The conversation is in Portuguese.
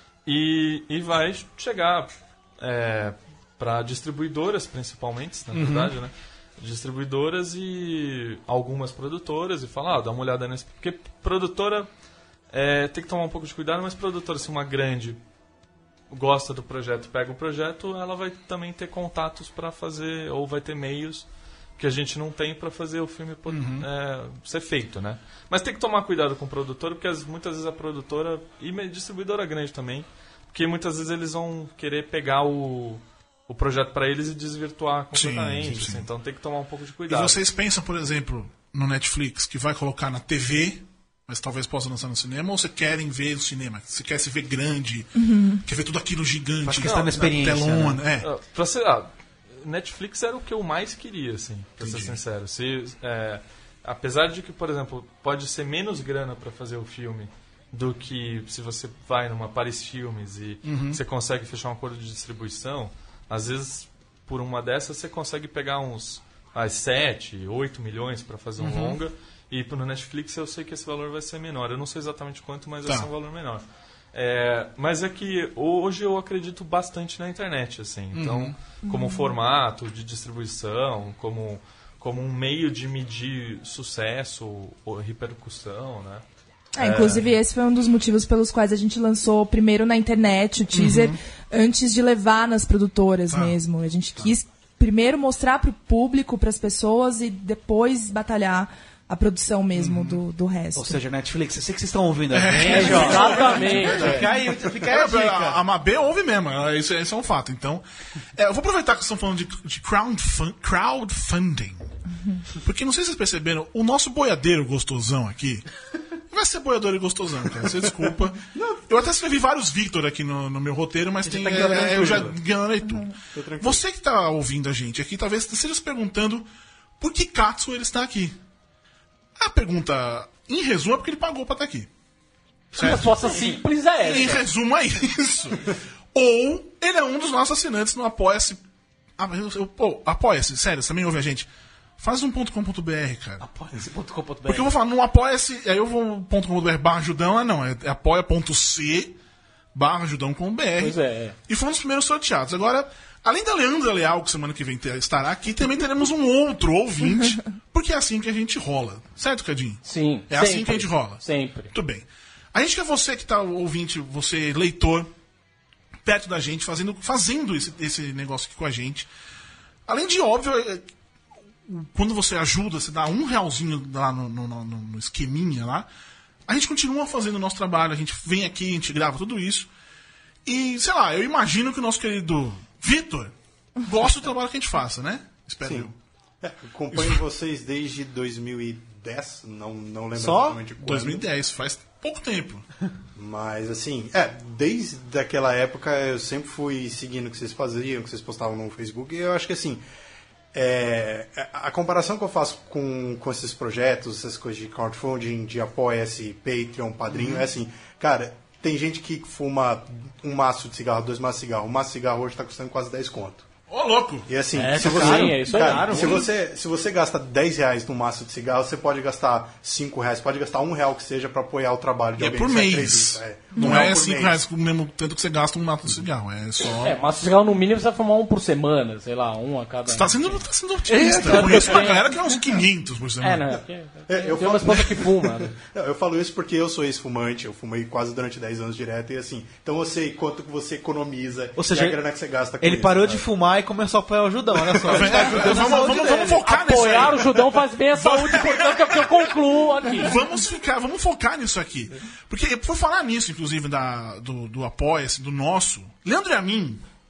e, e vai chegar para distribuidoras, principalmente, na verdade, né? Distribuidoras e algumas produtoras e falar, ah, dá uma olhada nesse. Porque produtora é, tem que tomar um pouco de cuidado, mas produtora, se uma grande gosta do projeto, pega o projeto, ela vai também ter contatos para fazer, ou vai ter meios que a gente não tem para fazer o filme po- é, ser feito, né? Mas tem que tomar cuidado com o produtor, porque as- muitas vezes a produtora e distribuidora grande também, porque muitas vezes eles vão querer pegar o, o projeto para eles e desvirtuar completamente, sim, sim. assim, então tem que tomar um pouco de E cuidado. vocês pensam, por exemplo, no Netflix, que vai colocar na TV, mas talvez possa lançar no cinema, ou você querem ver o cinema? Você quer se ver grande, quer ver tudo aquilo gigante, Acho que está na na experiência, telona, é. Ah, pra ser, ah, Netflix era o que eu mais queria, assim, pra ser sincero. Se, é, apesar de que, por exemplo, pode ser menos grana pra fazer o filme do que se você vai numa Paris Filmes e você consegue fechar um acordo de distribuição, às vezes, por uma dessas, você consegue pegar uns ah, 7, 8 milhões pra fazer um longa. E no Netflix eu sei que esse valor vai ser menor. Eu não sei exatamente quanto, mas vai Tá. ser um valor menor. É, mas é que hoje eu acredito bastante na internet, assim. Então, como formato de distribuição, como, como um meio de medir sucesso ou repercussão, né? É, inclusive, esse foi um dos motivos pelos quais a gente lançou primeiro na internet o teaser, antes de levar nas produtoras mesmo. A gente quis primeiro mostrar pro público, pras pessoas, e depois batalhar a produção mesmo do, do resto. Ou seja, Netflix, eu sei que vocês estão ouvindo a gente, ó. Exatamente. Fica aí, fica aí a É, dica. a, a Mabê ouve mesmo, é, isso, isso é um fato. Então, é, eu vou aproveitar que vocês estão falando de, de crowdfun- crowdfunding. Porque não sei se vocês perceberam, o nosso boiadeiro gostosão aqui. Vai ser boiadeiro gostosão, cara. Você desculpa. Eu até escrevi vários Victor aqui no, no meu roteiro, mas tem. tá é, é, eu já ignorei tudo. Você que tá ouvindo a gente aqui, talvez esteja se perguntando por que Katsu ele está aqui. A pergunta, em resumo, é porque ele pagou pra estar aqui. A resposta simples é Em essa. resumo, é isso. Ou ele é um dos nossos assinantes no Apoia-se. Ah, Apoia-se, sério, você também ouve a gente. Faz um ponto .com.br, cara. Apoia.com.br. Porque eu vou falar, no Apoia-se, aí eu vou ponto .com.br barra ajudão, ah não, é, é apoia.c barra ajudão com BR. Pois é. E fomos os primeiros sorteados. Agora, além da Leandra Leal, que semana que vem estará aqui, também teremos um outro ouvinte, porque é assim que a gente rola. Certo, Cadinho? Sim. É assim sempre. que a gente rola. Sempre. Muito bem. A gente quer você que está ouvinte, você leitor, perto da gente, fazendo, fazendo esse, esse negócio aqui com a gente. Além de óbvio, é, quando você ajuda, você dá um realzinho lá no, no, no- no esqueminha lá, a gente continua fazendo o nosso trabalho, a gente vem aqui, a gente grava tudo isso. E, sei lá, eu imagino que o nosso querido Vitor gosta do trabalho que a gente faça, né? Espero eu. Sim. É, acompanho vocês desde 2010, não, não lembro Só? exatamente quando. 2010, faz pouco tempo. Mas assim, é, desde aquela época eu sempre fui seguindo o que vocês faziam, o que vocês postavam no Facebook, e eu acho que assim, é, a comparação que eu faço com, com esses projetos, essas coisas de crowdfunding, de apoia-se, Patreon, padrinho, é assim, cara, tem gente que fuma um maço de cigarro, dois maços de cigarro, um maço de cigarro hoje tá custando quase 10 conto. Ô, louco! E assim, É, se tá você, caro, é isso aí. cara, Caro. se você se você gasta 10 reais num maço de cigarro, você pode gastar 5 reais, pode gastar um real que seja pra apoiar o trabalho de E é alguém por que você mês. acredita, Não, um é por 5 mês. reais o mesmo tanto que você gasta um mato de cigarro. É só. É, mas cigarro no mínimo você vai fumar um por semana, sei lá, um a cada. Você tá sendo, tá sendo otimista. Eu conheço uma galera que é uns 500 por semana. É, né? Porque- É, eu Tem uma falo- esposa que fuma, né? Não, Eu falo isso porque eu sou ex-fumante, eu fumei quase durante 10 anos direto e assim, então eu sei quanto que você economiza Ou seja, e a grana que você gasta com Ele isso, parou sabe? de fumar e começou a apoiar o Judão, olha só. Tá É, a vamos, vamos, vamos focar nisso Apoiar o Judão faz bem à saúde, portanto é o que eu concluo aqui. Vamos ficar, vamos focar nisso aqui. Porque por falar nisso, inclusive, da, do, do Apoia-se, do nosso, Leandro e a mim,